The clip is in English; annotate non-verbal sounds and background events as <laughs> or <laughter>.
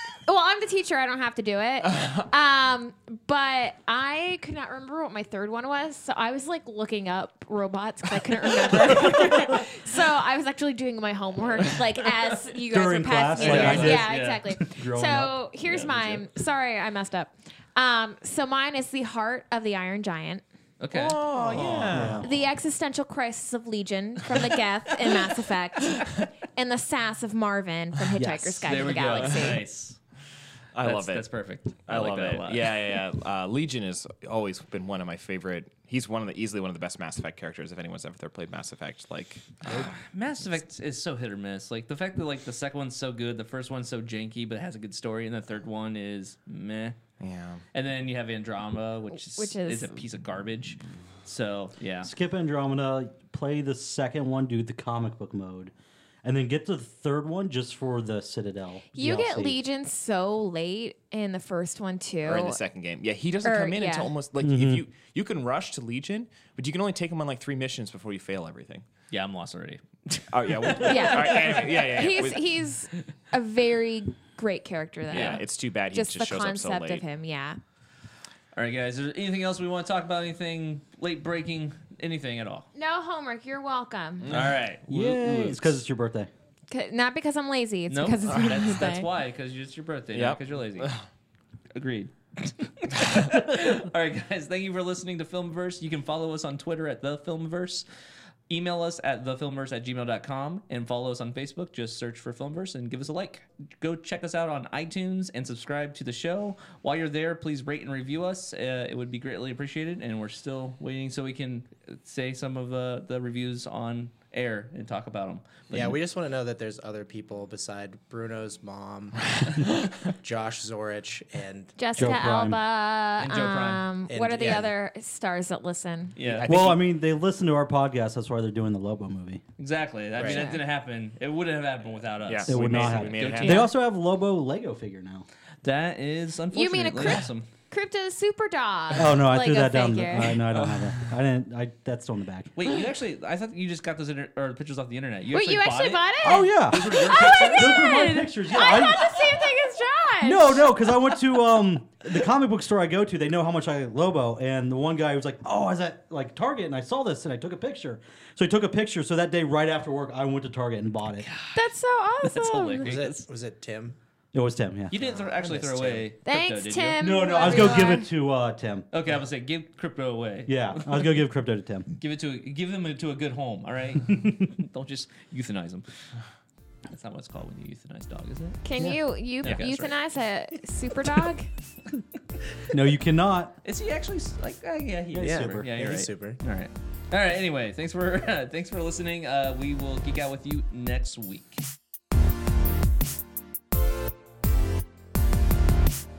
Well, I'm the teacher. I don't have to do it. um, but I could not remember what my third one was, so I was like looking up robots because I couldn't remember. so I was actually doing my homework, like as you guys During were passing. class, it. like I yeah, did. yeah, Yeah. <laughs> exactly. Growing so up. here's Yeah, me mine. Sorry, I messed up. Um, so mine is the heart of the Iron Giant. Okay. Oh yeah. The existential crisis of Legion from the Geth in Mass Effect, and the sass of Marvin from Hitchhiker's Yes. Guide there to we the go. Galaxy. Nice. I That's- love it. That's perfect. I, like love that it. a lot. Yeah, yeah, yeah. Uh, Legion has always been one of my favorite. He's one of the easily one of the best Mass Effect characters if anyone's ever played Mass Effect. Like, Mass Effect is so hit or miss. Like the fact that like the second one's so good, the first one's so janky but it has a good story, and the third one is meh. yeah, And then you have Andromeda, which is, Which is is- a piece of garbage. So yeah, Skip Andromeda, play the second one, do the comic book mode, and then get to the third one just for the Citadel. You get DLC. Legion so late in the first one too. or in the second game. Yeah, he doesn't Or- come in yeah. until almost like Mm-hmm. if you you can rush to Legion, but you can only take him on like three missions before you fail everything. yeah, I'm lost already. Oh yeah, well, Yeah. all right, anyway, yeah, yeah, yeah. He's We- he's a very great character though. yeah, it's too bad he just, just, the shows up so concept late. of him. Yeah. All right, guys. Is there anything else we want to talk about? Anything late breaking? Anything at all? No homework. You're welcome. All right. Yay! It's because it's your birthday. C- Not because I'm lazy. It's no, because it's <laughs> my that's, that's birthday. why. Because it's your birthday. Yeah. Yep. Because you're lazy. Agreed. All right, guys. Thank you for listening to Filmverse. You can follow us on Twitter at the Filmverse. Email us at thefilmverse at gmail.com and follow us on Facebook. Just search for Filmverse and give us a like. Go check us out on iTunes and subscribe to the show. While you're there, please rate and review us. Uh, it would be greatly appreciated. And we're still waiting so we can uh, say some of uh, the reviews on air and talk about them. Yeah, we just want to know that there's other people beside Bruno's <laughs> mom, Josh Zorich, and Joe Jessica Prime. Alba. And Joe Prime. Um, And- what are the yeah. other stars that listen? Yeah. think well, he- I mean, they listen to our podcast. That's why they're doing the Lobo movie. Exactly. I mean, that Sure. didn't happen. It wouldn't have happened without Yeah, us. It we would made not it- happen. We made it Go happen. team. They also have Lobo Lego figure now. That is unfortunately crypt- awesome. Crypto Super Dog. Oh no, I threw Lego that down. The, figure. uh, no, I don't have that. I didn't. I that's on the back. Wait, you actually? I thought you just got those inter- or pictures off the internet. You Wait, you actually bought it? <laughs> Oh yeah. it? Those were my God! pictures. Yeah, I I- thought the same thing as Josh. No, no, because I went to um the comic book store I go to. They know how much I like Lobo, and the one guy was like, "Oh, I was at like Target, and I saw this, and I took a picture." So he took a picture. So that day, right after work, I went to Target and bought it. That's so awesome. That's hilarious. was it was it Tim? It was Tim. Yeah. You didn't throw, actually missed throw Tim. away. crypto, Thanks, did you? Tim. no, no, I was gonna Whoever you give are. it to uh, Tim. Okay, I was say give crypto away. Yeah, I was gonna give crypto to Tim. Give it to give them to a good home. All right. <laughs> Don't just euthanize them. That's not what it's called when you euthanize dog, is it? Can you you Yeah. Okay, euthanize a super <laughs> dog? No, you cannot. Is he actually s- like? Uh, yeah, he is Yeah, super. super. Yeah, you're He's right. super. All right. All right. Anyway, thanks for <laughs> thanks for listening. Uh, we will geek out with you next week.